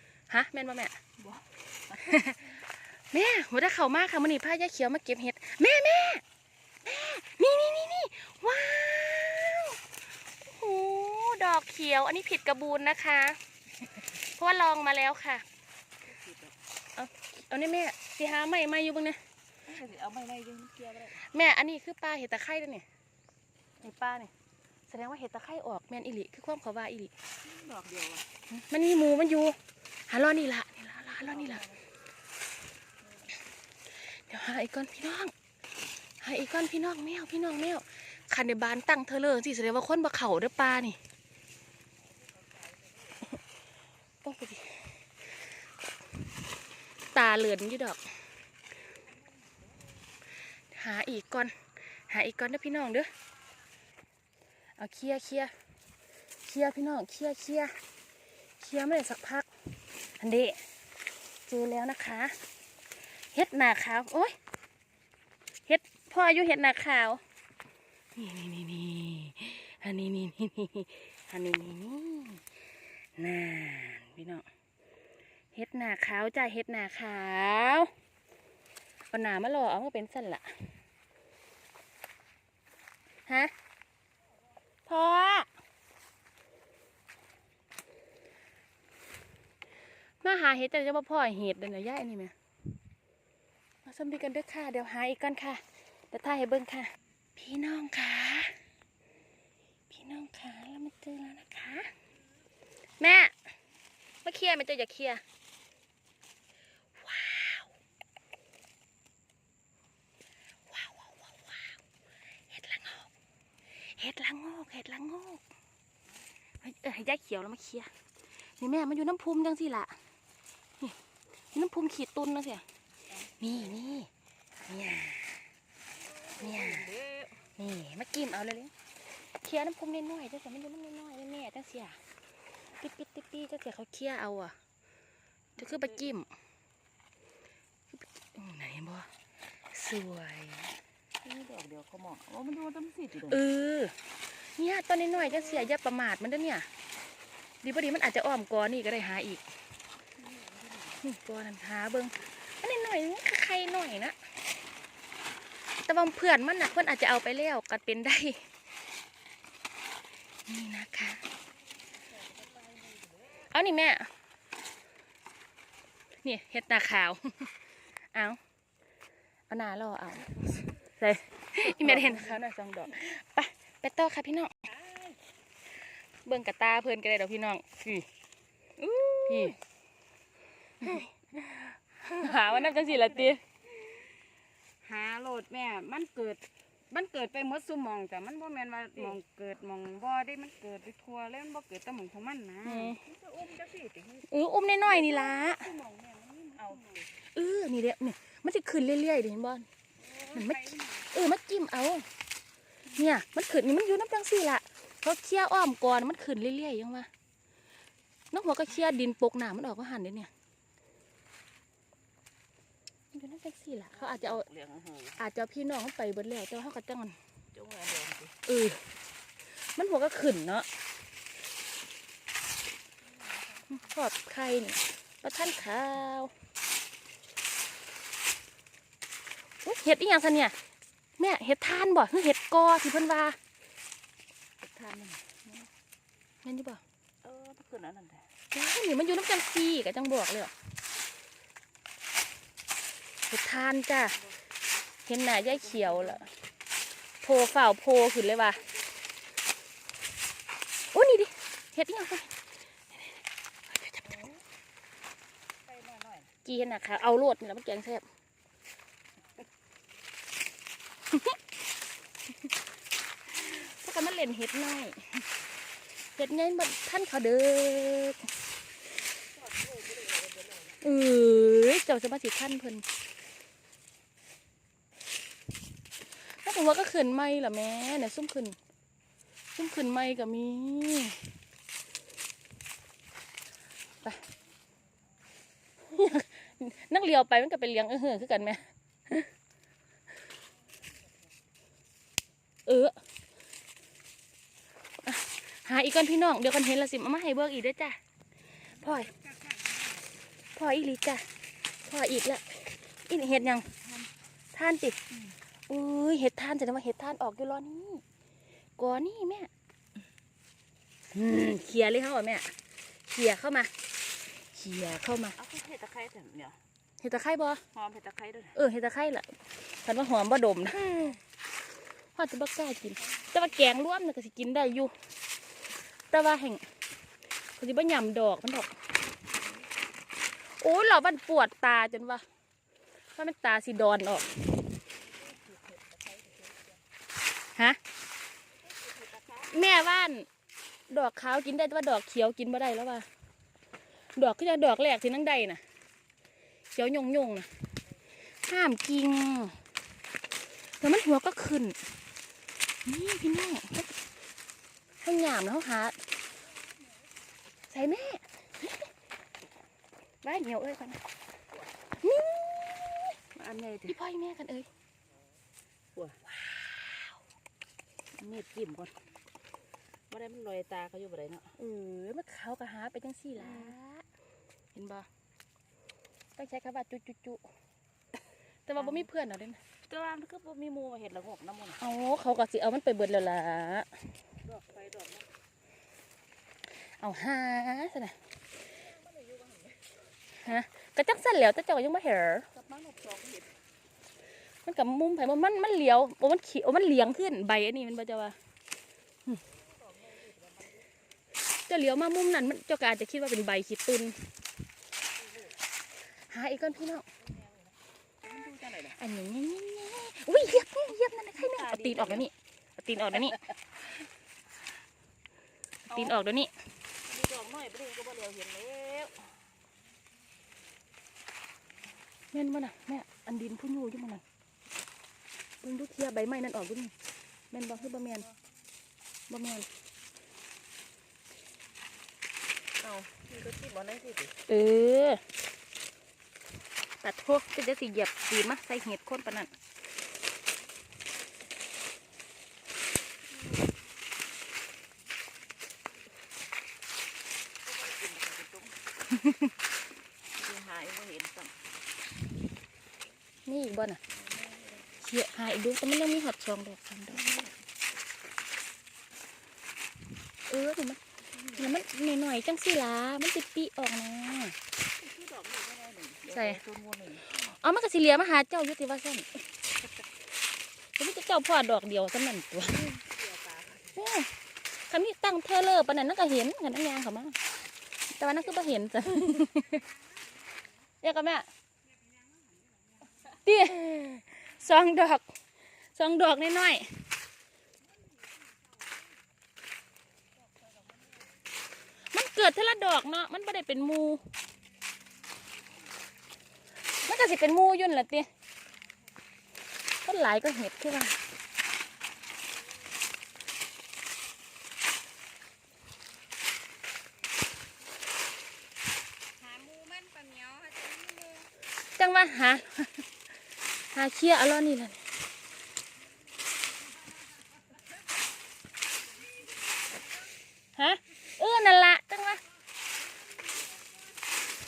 ฮะแม่นบ่แม่บ่แม่หัวตะเข่ามากค่ะมันนี่ผ้ายาเขียวมาเก็บเห็ดแม่แม่แม่นี่นี่นี่นี่ว้าวโอ้โหดอกเขียว อันนี้ผิดกระบูนนะคะ เพราะว่าลองมาแล้วค่ะเอาเนี่ยแม่สิหาใหม่มาอยู่เบ้างเนี่ยเอาไม่ไม่ยังเกี่ยวไม่ได้แม่อันนี้คือปลาเห็ดตะไคร้ด้วยเนี่ยนี่ปลาเนี่ย แสดงว่าเห็ดตะไคร้ออกแม่นอิลิคือความเขาว่าอิลิดอกเดียวอะมันมีหมูมันอยู่หารอนี่ละนี่ละหารอนี่ละเดี๋ยวหาอีกก้อนพี่น้องหาอีกก้อนพี่น้องแมวพี่น้องแมวคันในบ้านตั้งเธอเลยสิแสดงว่าคนบ่เข่าเด้อปลานี่ต้องไปดิตาเหลือนอยู่ดอก หาอีกก่อน หาอีกก่อนเด้อพี่น้องเด้อ เอาเคลียเคลียเคลียพี่น้องเคลียเคลียเคลียไม่ได้สักพักอันเดะเจอแล้วนะคะ เห็ดหนาขาว โอ้ยเห็ดพ่ออายุเห็ดหนาขาว นี่นี่นี่นี่อันนี้นี่นี่นี่อันนี้นี่นี่น่าพี่น้องเห็ดหนาขาวจ้าเห็ดหนาขาวเอาหนามาหล่อเอามาเป็นสันละฮะ พ่อ มาหาเห็ดแต่จะมาพ่อเห็ดเดินย่ายนี่ไหมมาสมดีกันด้วยค่ะ เดี๋ยวหาอีกกันค่ะเดี๋ยวถ่าให้เบิ้งค่ะ พี่น้องค่ะ พี่น้องค่ะเรามาเจอแล้วนะคะ แม่มาเคลียร์ไม่เจออย่าเคลียร์ว้าวว้าวว้าวว้าวว้าวเห็ดละโงก เห็ดละโงกเห็ดละโงกเฮ้ยเออให้ยายเขียวแล้วมาเคลียนี่แม่มันอยู่น้ำพุมจังสิละนี่น้ำพุมขีดตุนนะเสียนี่นี่เนี่ยเนี่ยนี่มากิมเอาเลยเลยเคลียน้ำพุมน้อยๆจังเสียมันอยู่น้ำน้อยแม่จังเสียปิ๊ดปิ๊ดปิ๊ดปิ๊ดจังเสียเขาเคลียเอาอะจะคือไปกิมไหนบ่สวย นี่ดอกเดียวเขามองว่ามันดูต้นสีจุดเออเนี่ยตอนน้อยๆจังเสียอย่าประมาทมันเด้อเนี่ย ดีพอดีมันอาจจะอ้อมกอนี่ก็ได้หาอีกนี่ตัวนั้นหาเบิ้งอันนี้หน่อยนคือใครหน่อยนะแต่ว่าเพื่อนมันนะเพื่อนอาจจะเอาไปแล้วกัดเป็นได้ นี่นะคะ เอานี่แม่นี่เห็ดตาขาว เอาเอาหนาล่อเอา ใส่อีแม่ได้เห็นเขาวหน่อยสองดอกไปไปต่อค่ะพี่น้องเบิ่งกระตาเพื่อนก็ได้ดอกพี่น้องพี่พี่หาว่าน้ำจังสีละตีหาโหลดแม่ มันเกิด มันเกิดไปหมดซุมองแต่มันบ่แม่นว่าหมองเกิดหมองบ่ได้มันเกิดไปทั่วแล้วมันบ่เกิดแต่หมองของมันนะจะอุ้มจังสิติเอออุ้มน้อยๆนี่ละซุมองแม่มันเอาเออนี่เด้เนี่ยมันจะขึ้นเรื่อยๆเดิเห็นบอล มันไม่เออมันจิ้มเอา เนี่ย มันขึ้นนี่มันอยู่น้ำจังสี่ละเพราะเคี่ยวอ้อมก่อนมันขึ้นเรื่อยๆยังวะน้องหัวก็เคี่ยดินปกหนามันออกก็หันเด้เนี่ยมันอยู่น้ำจังสี่ละเขาอาจจะเอาอาจจะพี่น้องเขาไปเบิดแล้วแต่ว่าเขาก็จังมันเออมันหัวก็ขึ้นเนาะขอบไข่เนี่ยปลาท่านขาวอุ๊ย เห็ดอีหยังซะเนี่ยแม่เห็ดทานบ่คือเห็ดกอที่เพิ่นว่าทานมันแม่นอยู่บ่เออมันขึ้นอันนั้นแหละว้าวนี่มันอยู่น้ำจังซีกับจังบอกเลยอะเห็ดทานจ้ะเห็นหน้ายายเขียวล่ะโพฝ่าวโพขึ้นเลยว่ะโอ้นี่ดิเห็ดอีหยังซะไปหน่อยกีนนะคะเอาโลดนี่แหล้วมันแกงแซ่บ ถ้ากันมันเล่นเห็ดน้อยเห็ดไงมันท่านเขาเด้อเออเจ้าจะมาสิท่านเพิ่นแล้วผมว่าก็ขึ้นไม่ล่ะแม่เนี่ยซุ่มขึ้นซุ่มขึ้นไม่ก็มีไปนักเลียวไปมันก็เป็นเลี้ยงเออเหือคือกันไหม เอออะหาอีกก่อนพี่น้องเดี๋ยวกันเห็นและสิเอามาให้เบิกอีกเด้วยจ้ะพ่อยพ่ออีหลีจ้ะพ่ออีกแล้วอีนี่เห็ดหยังท่านติอุ้ยเห็ดท่านจะได้ว่าเห็ดท่านออกอยู่รอนี่ก่อนนี่แม่อืมเขี่ยเลยเขาอะแม่เขี่ยเข้ามาเขี่ยเข้ามาเอาเห็ดตะไคร้ถึงเนี่ยเห็ดตะไคร้บ่หอมเห็ดตะไคร้ด้วยเออเห็ดตะไคร้ล่ะคันว่าหอมบ่ดมนะ พ่อจะบ่กล้ากิน แต่ว่าแกงร่วมน่ะก็สิกินได้อยู่ แต่ว่าแห่งเขาสิบ่ยำดอกมันดอกโอ้ยเรามันปวดตาจนว่าว่ามันตาสีดอนออกฮะแม่ว่านดอกขาวกินได้แต่ว่าดอกเขียวกินบ่ได้แล้วว่าดอกก็จะดอกแรกที่นั่งได้น่ะเขียวยงยงน่ะห้ามกิงแล้วมันหัวก็ขึ้น นี่พี่น้องให้หยามแล้วหาใส่แม่ไว้เหนียวเอ้ยกันนะนี่อันนี้ถึงพี่พ่อยแม่กันเอ้ยมีดจิ้มก่อนบ่ได้มันลอยตาเขาอยู่บ่ได้เนาะเออมันเขากะหาไปจังสี่ละเห็นบ่ต้องใช้คำว่าจุจุจุ แต่ว่าบ่มีเพื่อนเอาเด้นะแต่ว่ามันก็บ่มีหมู่มาเห็ดละงกน้ำมันเอาเขาก็สิเอามันไปเบิดแล้วล่ะดอกไปดอกมาเอาหาซะนะฮะกระจักสั่นแล้วแต่เจ้าก็ยังบ่เห็นกับมันหกสองเห็ดมันกับมุมไผ่มันมันเหลียวโอ้มันเขียวมันเหลียงขึ้นใบอันนี้มันบ่จะว่าหึเจะเหลียวมามุมนั้นมันเจ้าก็อาจจะคิดว่าเป็นใบขีดตุนหาอีกก่อนพี่น้องมัน ดูจังไหนล่ะอันนี้นี่อุ้ยเหยียบนี่เหยียบนั่นนะใครแม่เอาตีนออกเดี๋ยวนี้เอาตีนออกเดี๋ยวนี้เอาตีนออกเดี๋ยวนี้มีดอกหน้อยบ่ได้ก็บ่เหลียวเห็นแล้วแม่นบ่น่ะแม่อันดินพุ่นอยู่อยู่มันน่ะเบิ่งดูเคลียร์ใบไม้นั่นออกดูนี่แม่นบ่คือบ่แม่นบ่แม่นเอามีก็จิ้มบ่ได้สิติเออ ตัดโทษจะสิเหยียบตีมาใส่เห็ดคนปนนั้นหายบ่เห็นซ้ํนี่อีกบ่น่ะเขี่ยหายดูแต่มันยังมีหัดชองดอกสามดอกเออเดี๋ยวมันเดี๋ยวมันหน่อยๆจังสิล่ะมันสิปีออกนะ ใส่ต้นงูหนึ่งเอามันก็สิเหลียมาหาเจ้าอยู่ติว่าซั่นแต่มันจะเจ้าพ่อดอกเดียวซะนั่นตัวเสียตาโอ้คันนี้ตั้งเทเลอร์ปานนั้นนั่นก็เห็นกันนั่งยางเขามาแต่ว่านั่นคือบ่เห็นจ้ะเรียกกันแม่ตีสองดอกสองดอกน้อยๆมันเกิดเทละดอกเนาะมันไม่ได้เป็นหมู มันก็สิเป็นมูยุ่นละตีก็หลายก็เห็ดขึ้นมาหาหมูมันปะจังมือจังว่าหาหาเคี้ยอาล้อนี่แหละฮะเออนั่นละจังว่า